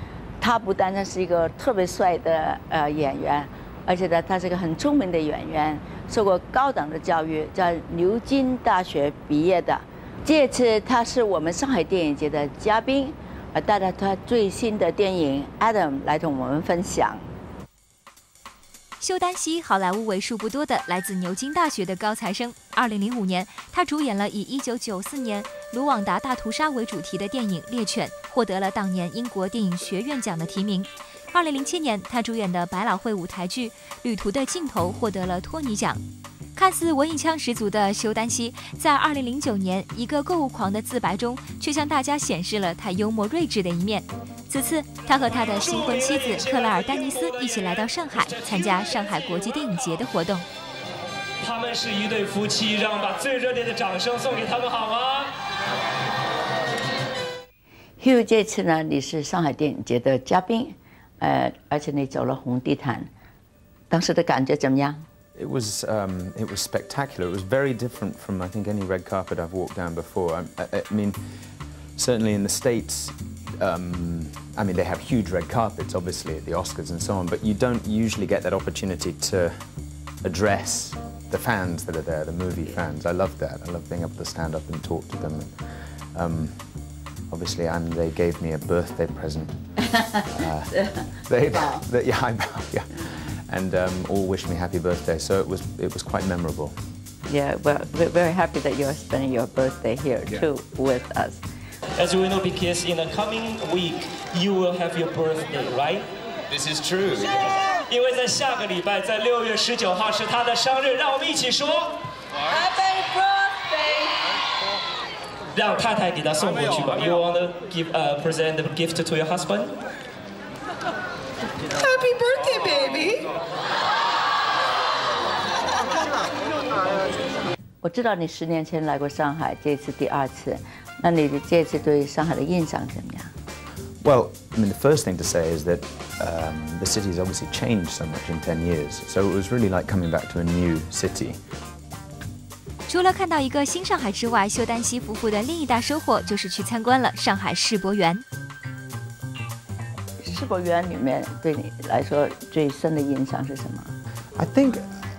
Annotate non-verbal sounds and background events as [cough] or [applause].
他不单单是一个特别帅的呃演员，而且呢，他是个很聪明的演员，受过高等的教育，在牛津大学毕业的。这次他是我们上海电影节的嘉宾，呃，带着他最新的电影《Adam》来同我们分享。休丹西，好莱坞为数不多的来自牛津大学的高材生。二零零五年，他主演了以一九九四年卢旺达大屠杀为主题的电影《猎犬》，获得了当年英国电影学院奖的提名。二零零七年，他主演的百老汇舞台剧《旅途的尽头》获得了托尼奖。看似文艺腔十足的休丹西，在二零零九年一个购物狂的自白中，却向大家显示了他幽默睿智的一面。此次，他和他的新婚妻子克莱尔·丹尼斯一起来到上海，参加上海国际电影节的活动。他们是一对夫妻，让我们把最热烈的掌声送给他们，好吗？Hugh，这次呢，你是上海电影节的嘉宾，呃，而且你走了红地毯，当时的感觉怎么样？It was um, it was spectacular. It was very different from I think any red carpet I've walked down before. I, I, I mean, certainly in the states, um, I mean they have huge red carpets, obviously at the Oscars and so on, but you don't usually get that opportunity to address the fans that are there, the movie fans. I love that. I love being able to stand up and talk to them. And, um, obviously, and they gave me a birthday present. [laughs] uh, they, [laughs] they, yeah, I bow, [laughs] yeah and um, all wished me happy birthday. So it was it was quite memorable. Yeah, well, we're very happy that you're spending your birthday here yeah. too with us. As we know, because in the coming week, you will have your birthday, right? This is true. 因为在下个礼拜，在六月十九号是他的生日，让我们一起说 Happy birthday！让太太给他送过去吧。You wanna give a present a gift to your husband? Happy birthday, baby！我知道你十年前来过上海，这次第二次，[laughs] 那你的这次对上海的印象怎么样？Well, I mean, the first thing to say is that um, the city has obviously changed so much in 10 years. So it was really like coming back to a new city. 除了看到一个新上海之外，修丹西夫妇的另一大收获就是去参观了上海世博园。世博园里面对你来说最深的印象是什么？I think